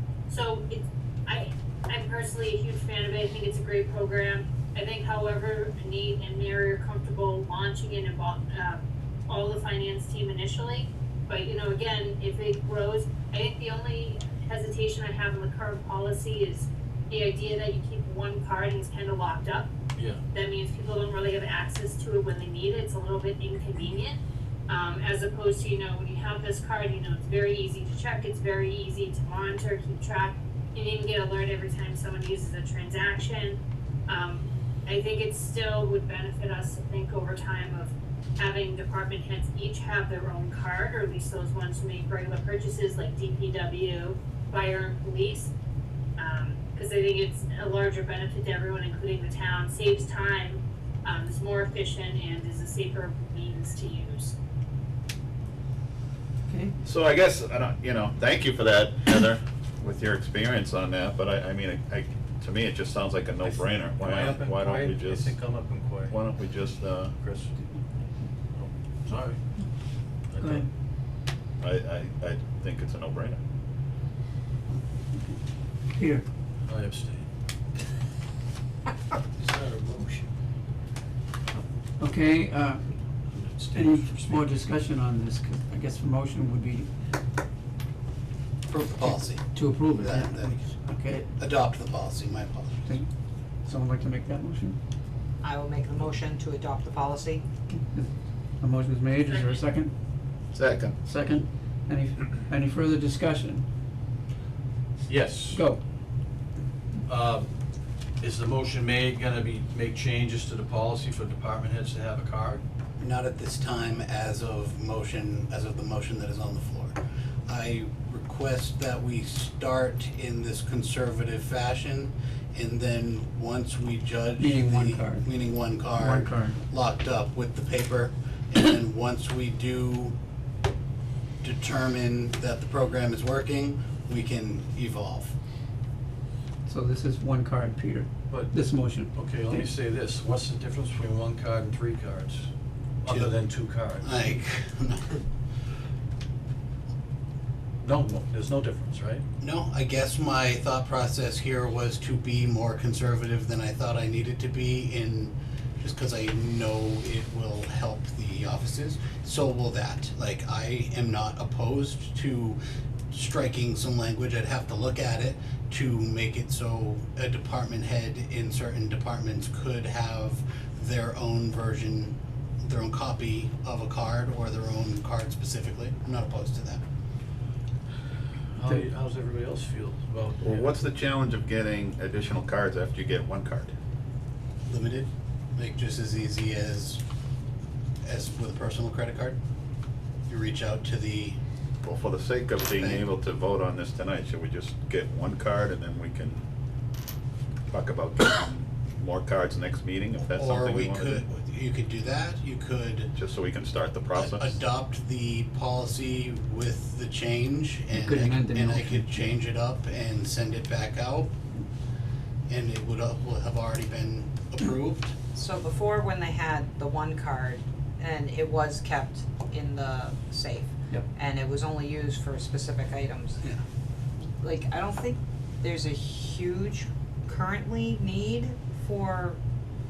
So it's, I, I'm personally a huge fan of it, I think it's a great program. I think however Nate and Mary are comfortable launching it and, uh, all the finance team initially. But, you know, again, if it grows, I think the only hesitation I have in the current policy is the idea that you keep one card and it's kind of locked up. Yeah. That means people don't really have access to it when they need it, it's a little bit inconvenient. Um, as opposed to, you know, when you have this card, you know, it's very easy to check, it's very easy to monitor, keep track. You even get alert every time someone uses a transaction. Um, I think it still would benefit us to think over time of having department heads each have their own card, or at least those ones who make regular purchases like DPW, fire and police. Um, cause I think it's a larger benefit to everyone, including the town, saves time, um, is more efficient and is a safer means to use. Okay, So I guess, I don't, you know, thank you for that, Heather, with your experience on that, but I, I mean, I, to me, it just sounds like a no-brainer. Why, Am I up don't- and why don't quiet? we just, I think I'm up and quiet. why don't we just, uh, Chris? Oh, Sorry. I go ahead. think- I, I, I think it's a no-brainer. Peter. I abstain. Is that a motion? Okay, uh, I'm abstaining any from speaking. more discussion on this? 'Cause I guess the motion would be Approve the policy, to approve it. That- yeah. that- Okay, adopt the policy, my apologies. think- someone like to make that motion? I will make the motion to adopt the policy. A motion was made, is there a second? Second. Second, any, any further discussion? Yes. Go. Um, Is the motion made gonna be, make changes to the policy for department heads to have a card? Not at this time as of motion, as of the motion that is on the floor. I request that we start in this conservative fashion, and then once we judge. Meaning one the- card. Meaning one card. One card. Locked up with the paper, and then once we do determine that the program is working, we can evolve. So this is one card, Peter, But, this motion. okay, let me say this, what's the difference between one card and three cards? Other Two. than two cards? Like, No, no, there's no difference, right? No, I guess my thought process here was to be more conservative than I thought I needed to be in, just because I know it will help the offices. So will that. Like, I am not opposed to striking some language. I'd have to look at it to make it so a department head in certain departments could have their own version, their own copy of a card or their own card specifically. I'm not opposed to that. How, do you- how's everybody else feel about? Well, what's the challenge of getting additional cards after you get one card? limited, like just as easy as as with a personal credit card. You reach out to the Well, for the sake of being Thank- able to vote on this tonight, should we just get one card and then we can talk about getting more cards next meeting, if that's or something we we wanna do? could you could do that. You could Just so we can start the a- process? adopt the policy with the change and could I, amend the and I motion. could change it up and send it back out. And it would al- would have already been approved. So before, when they had the one card, and it was kept in the safe. Yep. And it was only used for specific items. Yeah. Like, I don't think there's a huge currently need for